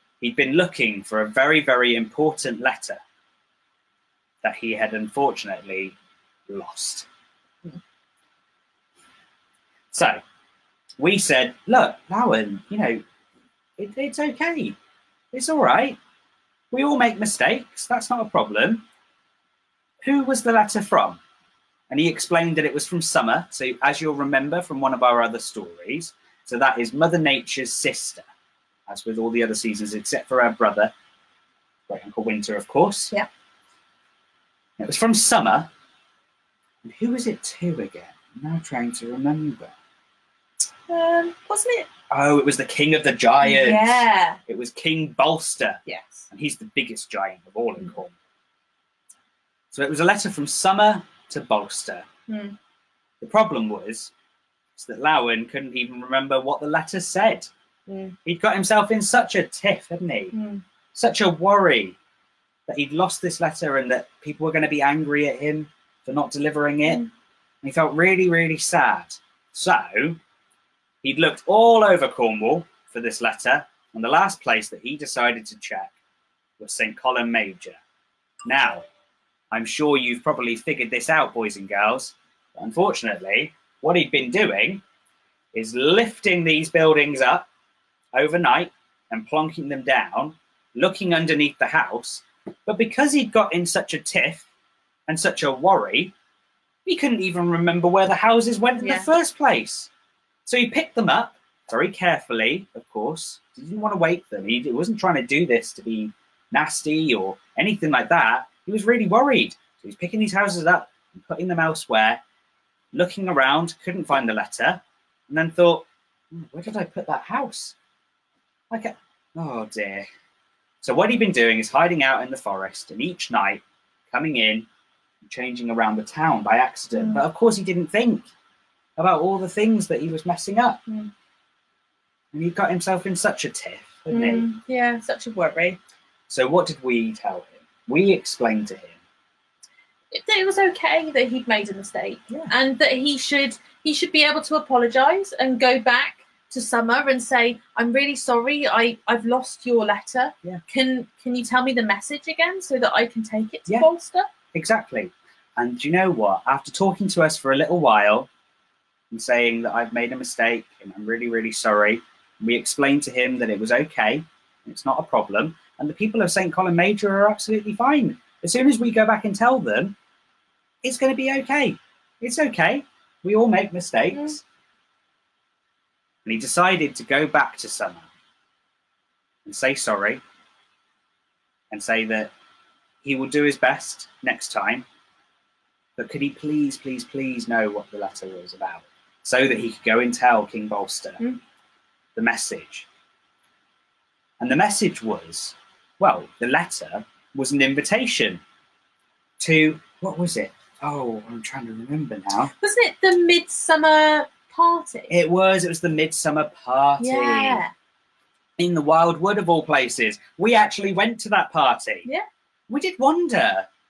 he'd been looking for a very, very important letter that he had unfortunately lost. Mm. So we said, Look, Lowen, you know, it, it's okay. It's all right. We all make mistakes. That's not a problem. Who was the letter from? And he explained that it was from Summer. So, as you'll remember from one of our other stories, so that is Mother Nature's sister, as with all the other seasons, except for her brother, Great Uncle Winter, of course. Yeah. It was from Summer. And who was it to again? I'm now trying to remember. Um, wasn't it? Oh, it was the King of the Giants. Yeah. It was King Bolster. Yes. and he's the biggest giant of all in. Cornwall. So it was a letter from Summer to Bolster. Mm. The problem was that Lowen couldn't even remember what the letter said. Mm. He'd got himself in such a tiff, hadn't he? Mm. Such a worry that he'd lost this letter and that people were going to be angry at him for not delivering it. Mm. And he felt really, really sad. So he'd looked all over Cornwall for this letter, and the last place that he decided to check was St. Columb Major. Now, I'm sure you've probably figured this out, boys and girls. Unfortunately, what he'd been doing is lifting these buildings up overnight and plonking them down, looking underneath the house. But because he'd got in such a tiff and such a worry, he couldn't even remember where the houses went in Yeah. the first place. So he picked them up very carefully, of course. He didn't want to wake them. He he wasn't trying to do this to be nasty or anything like that. He was really worried. So he's picking these houses up and putting them elsewhere, looking around, couldn't find the letter, and then thought, "Hmm, where did I put that house? Like, oh dear. So what he'd been doing is hiding out in the forest, and each night coming in and changing around the town by accident. Mm. But of course, he didn't think about all the things that he was messing up. Mm. And he got himself in such a tiff, didn't he? Mm. Yeah, such a worry. So what did we tell him? We explained to him. It, it was okay that he'd made a mistake, Yeah. and that he should he should be able to apologise and go back to Summer and say, "I'm really sorry. I I've lost your letter. Yeah. Can can you tell me the message again so that I can take it to Yeah. Bolster?" Exactly. And do you know what? After talking to us for a little while and saying that I've made a mistake and I'm really, really sorry, we explained to him that it was okay, it's not a problem, and the people of St. Columb Major are absolutely fine. As soon as we go back and tell them, it's going to be okay. It's okay. We all make mistakes. And he decided to go back to Summer and say sorry and say that he will do his best next time. But could he please, please, please know what the letter was about so that he could go and tell King Bolster Mm. the message? And the message was well, the letter was an invitation to what was it? Oh, I'm trying to remember now. Wasn't it the midsummer party? It was, it was the midsummer party yeah. in the Wildwood of all places. We actually went to that party. Yeah. We did wonder